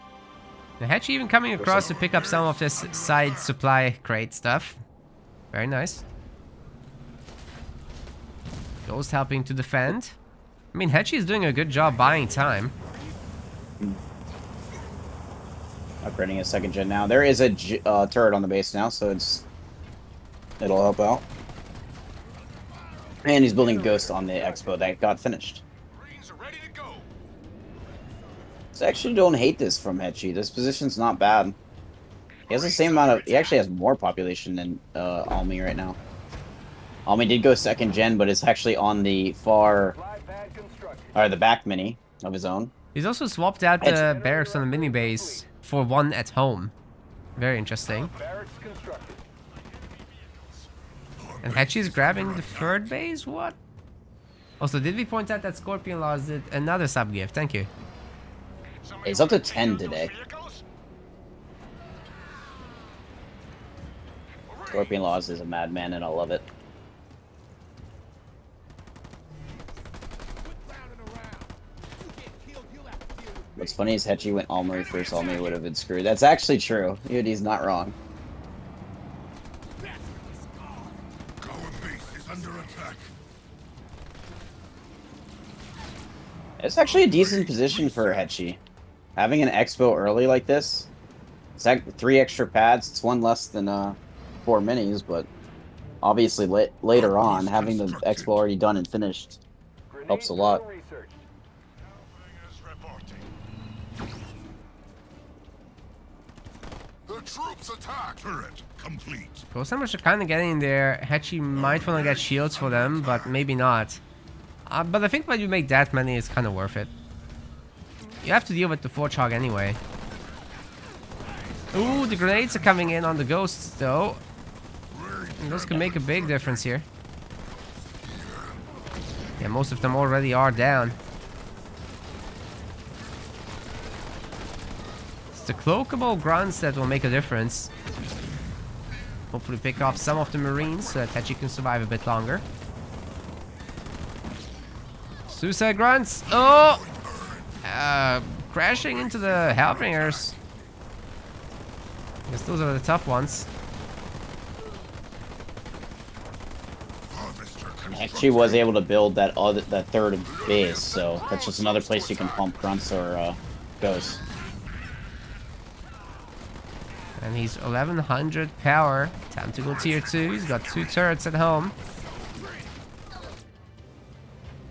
The Hechi even coming across to pick up some of this side supply crate stuff. Very nice. Ghost helping to defend. I mean, Hechi is doing a good job buying time. Hmm. Upgrading a second gen now. There is a uh, turret on the base now, so it's it'll help out. And he's building Ghost on the expo that got finished. So I actually don't hate this from Hechi. This position's not bad. He has the same amount of. He actually has more population than uh, Almy right now. Almy did go second gen, but it's actually on the far or the back mini of his own. He's also swapped out the barracks on the mini base for one at home. Very interesting. Barracks constructed. And Hechi's grabbing the third base? What? Also, did we point out that Scorpion Laws did another sub gift? Thank you. It's up to 10 today. Scorpion Laws is a madman, and I love it. What's funny is Hechi went Almery first. Almery would have been screwed. That's actually true. He's not wrong. It's actually a decent position for Hechi. Having an expo early like this, it's like three extra pads. It's one less than uh, four minis, but obviously la- later on, having the expo already done and finished Helps a lot. Troops attack. Turret complete. Ghost Hammers are kind of getting there. Hechi might want to get shields for them, but maybe not. Uh, but I think when you make that many, it's kind of worth it. You have to deal with the Forge anyway. Ooh, the grenades are coming in on the ghosts, though. And those can make a big difference here. Yeah, most of them already are down. The cloakable grunts that will make a difference. Hopefully pick off some of the marines so that Hechi can survive a bit longer. Suicide grunts! Oh! Uh, crashing into the Hellbringers. Guess those are the tough ones. Hechi was able to build that other that third base, so that's just another place you can pump grunts or uh, ghosts. And he's 1100 power. Time to go tier 2. He's got two turrets at home.